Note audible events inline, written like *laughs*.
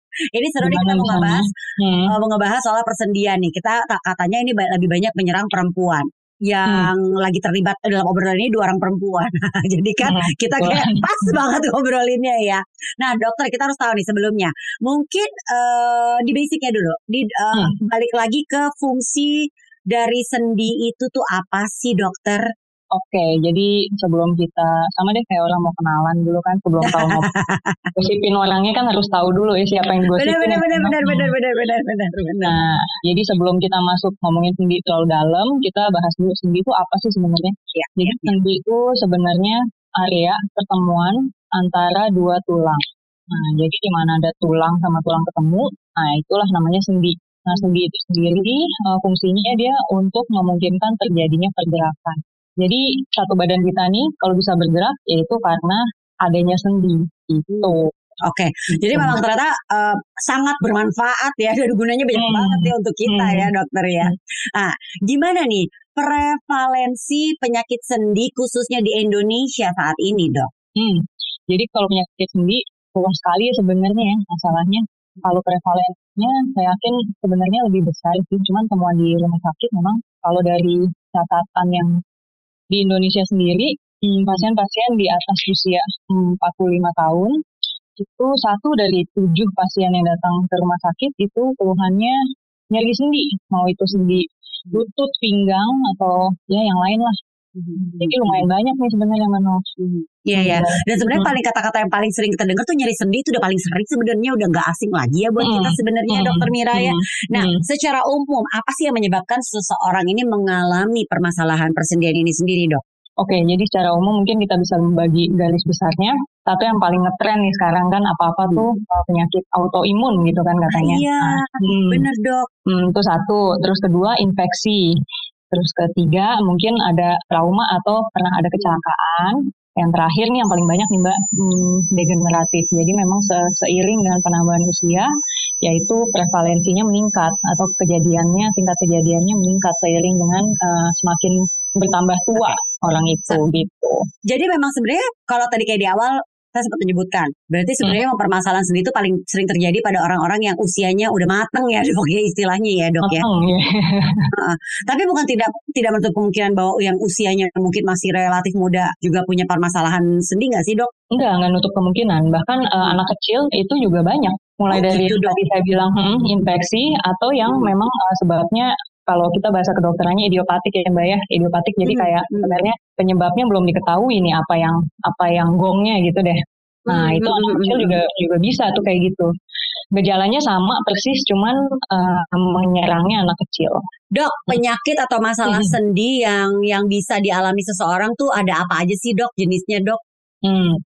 Ini seru nih kita mau ngebahas, hmm. mau ngebahas soal persendian nih. Kita katanya ini lebih banyak menyerang perempuan yang hmm. lagi terlibat dalam obrolan ini dua orang perempuan. *laughs* Jadi kan hmm, kita kayak pas *laughs* banget ngobrolinnya ya. Nah dokter kita harus tahu nih sebelumnya. Mungkin uh, di basicnya dulu. Di uh, hmm. balik lagi ke fungsi dari sendi itu tuh apa sih dokter? Oke, jadi sebelum kita sama deh kayak orang mau kenalan dulu kan sebelum tahu mau *laughs* gosipin orangnya kan harus tahu dulu ya siapa yang gosipin. Benar benar benar benar benar benar benar benar benar. Nah, jadi sebelum kita masuk ngomongin sendi terlalu dalam, kita bahas dulu sendi itu apa sih sebenarnya? Ya, jadi ya, sendi itu sebenarnya area pertemuan antara dua tulang. Nah, jadi di mana ada tulang sama tulang ketemu, nah itulah namanya sendi. Nah, sendi itu sendiri uh, fungsinya dia untuk memungkinkan terjadinya pergerakan. Jadi satu badan kita nih kalau bisa bergerak yaitu karena adanya sendi itu. Oke, okay. jadi memang ternyata uh, sangat bermanfaat ya dan gunanya banyak hmm. banget ya untuk kita hmm. ya dokter ya. Ah, gimana nih prevalensi penyakit sendi khususnya di Indonesia saat ini dok? Hmm. Jadi kalau penyakit sendi luas sekali ya sebenarnya ya masalahnya. Kalau prevalensinya saya yakin sebenarnya lebih besar sih, cuman temuan di rumah sakit memang kalau dari catatan yang di Indonesia sendiri hmm, pasien-pasien di atas usia 45 tahun itu satu dari tujuh pasien yang datang ke rumah sakit itu keluhannya nyeri sendi. Mau itu sendi lutut pinggang atau ya yang lain lah jadi lumayan banyak nih sebenarnya Mano. Iya ya. Dan sebenarnya paling kata-kata yang paling sering kita dengar tuh nyeri sendi itu udah paling sering sebenarnya udah nggak asing lagi ya buat kita sebenarnya mm. Dokter Mira ya. Nah, mm. secara umum apa sih yang menyebabkan seseorang ini mengalami permasalahan persendian ini sendiri, Dok? Oke, jadi secara umum mungkin kita bisa membagi garis besarnya. Satu yang paling ngetren nih sekarang kan apa-apa tuh hmm. Uh, penyakit autoimun gitu kan katanya. Iya, nah, hmm, bener dok. Hmm, itu satu. Terus kedua infeksi. Terus ketiga mungkin ada trauma atau pernah ada kecelakaan. Yang terakhir nih yang paling banyak nih mbak hmm, degeneratif. Jadi memang se seiring dengan penambahan usia yaitu prevalensinya meningkat atau kejadiannya tingkat kejadiannya meningkat seiring dengan uh, semakin bertambah tua orang itu gitu. Jadi memang sebenarnya kalau tadi kayak di awal saya sempat menyebutkan, berarti sebenarnya hmm. permasalahan sendiri itu paling sering terjadi pada orang-orang yang usianya udah mateng ya *laughs* dok ya istilahnya ya dok ya. uh, tapi bukan tidak tidak menutup kemungkinan bahwa yang usianya mungkin masih relatif muda juga punya permasalahan sendi nggak sih dok? Enggak, nggak nutup kemungkinan. Bahkan uh, anak kecil itu juga banyak. Mulai oh, dari gitu, tadi saya bilang hmm, infeksi atau yang hmm. memang uh, sebabnya kalau kita bahasa kedokterannya idiopatik ya mbak ya idiopatik jadi hmm, kayak hmm. sebenarnya penyebabnya belum diketahui nih apa yang apa yang gongnya gitu deh nah hmm, itu hmm, anak kecil juga juga bisa tuh kayak gitu gejalanya sama persis cuman uh, menyerangnya anak kecil dok penyakit atau masalah hmm. sendi yang yang bisa dialami seseorang tuh ada apa aja sih dok jenisnya dok hmm.